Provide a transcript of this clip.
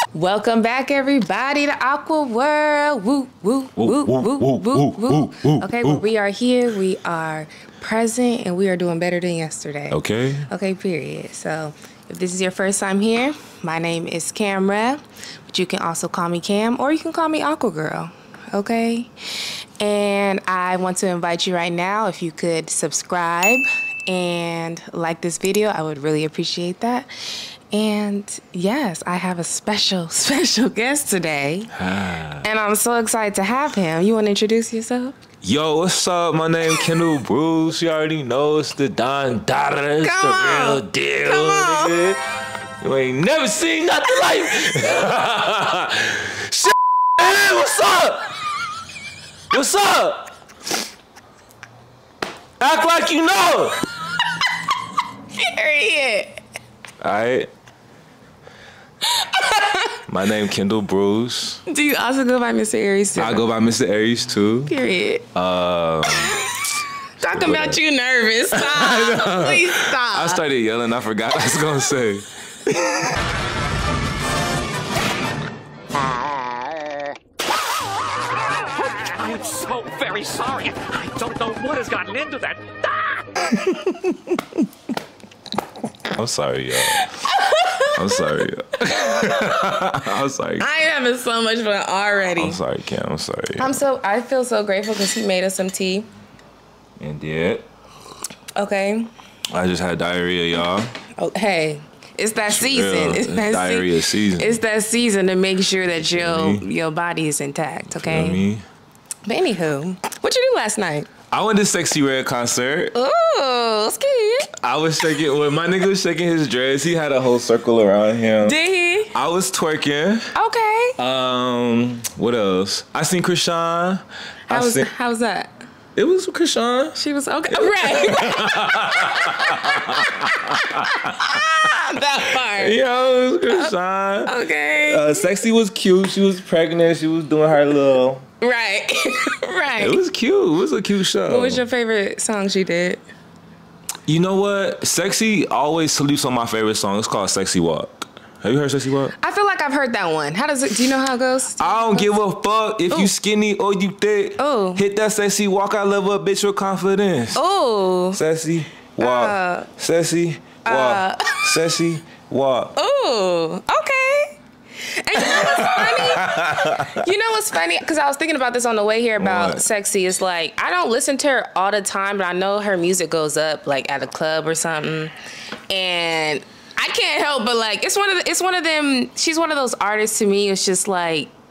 Welcome back, everybody, to Aqua World. Woo, woo, woo, woo, woo, woo, woo. woo Okay, well, we are here. We are present, and we are doing better than yesterday. Okay. Okay, period. So, if this is your first time here, my name is Camra, but you can also call me Cam, or you can call me Aqua Girl. Okay, and I want to invite you right now if you could subscribe and like this video, I would really appreciate that. And yes, I have a special, special guest today. Ah. And I'm so excited to have him. You want to introduce yourself? Yo, what's up? My name Kendal Bruce. You already know it's the Don Dada. It's Come the on. real deal, Come on. nigga. You ain't never seen nothing like Shit, man, what's up? What's up? Act like you know. Period. Alright. My name Kendal Bruce. Do you also go by Mr. Aries? too? I go by Mr. Aries too. Period. Um, Talking about you nervous. Stop. Please stop. I started yelling. I forgot what I was gonna say. I'm so very sorry. I don't know what has gotten into that. Ah! I'm sorry, y'all. I'm sorry. I'm sorry. I am having so much fun already. I'm sorry, Cam. I'm sorry. I'm so I feel so grateful because he made us some tea. and did. Okay. I just had diarrhea, y'all. Oh, hey, it's that season. It's It's that se- diarrhea season. It's that season to make sure that your your body is intact. You Okay. know what I mean? But anywho, what you do last night? I went to Sexyy Red concert. Ooh, scared. I was shaking when my nigga was shaking his dress. He had a whole circle around him. Did he? I was twerking. Okay. Um, what else? I seen Krishan. I How was seen, how was that? it was Krishan. She was okay. Right. that part. Yo, it was Krishan. Okay. Uh, Sexy was cute. She was pregnant. She was doing her little. Right. right. It was cute. It was a cute show. what was your favorite song she did? You know what? Sexy always salutes on my favorite song. It's called Sexy Walk. Have you heard Sexy Walk? I feel like I've heard that one. How does it? Do you know how it goes? I don't give a fuck if Ooh. you skinny or you thick. Oh, Hit that sexy walk. I love a bitch, with confidence. Oh. Sexy walk. Uh, sexy walk. sexy walk. Oh, okay. And you know what's funny? you know what's funny? Because I was thinking about this on the way here about What? sexy. It's like I don't listen to her all the time, but I know her music goes up like at a club or something, and I can't help but like it's one of the, it's one of them. She's one of those artists to me. It's just like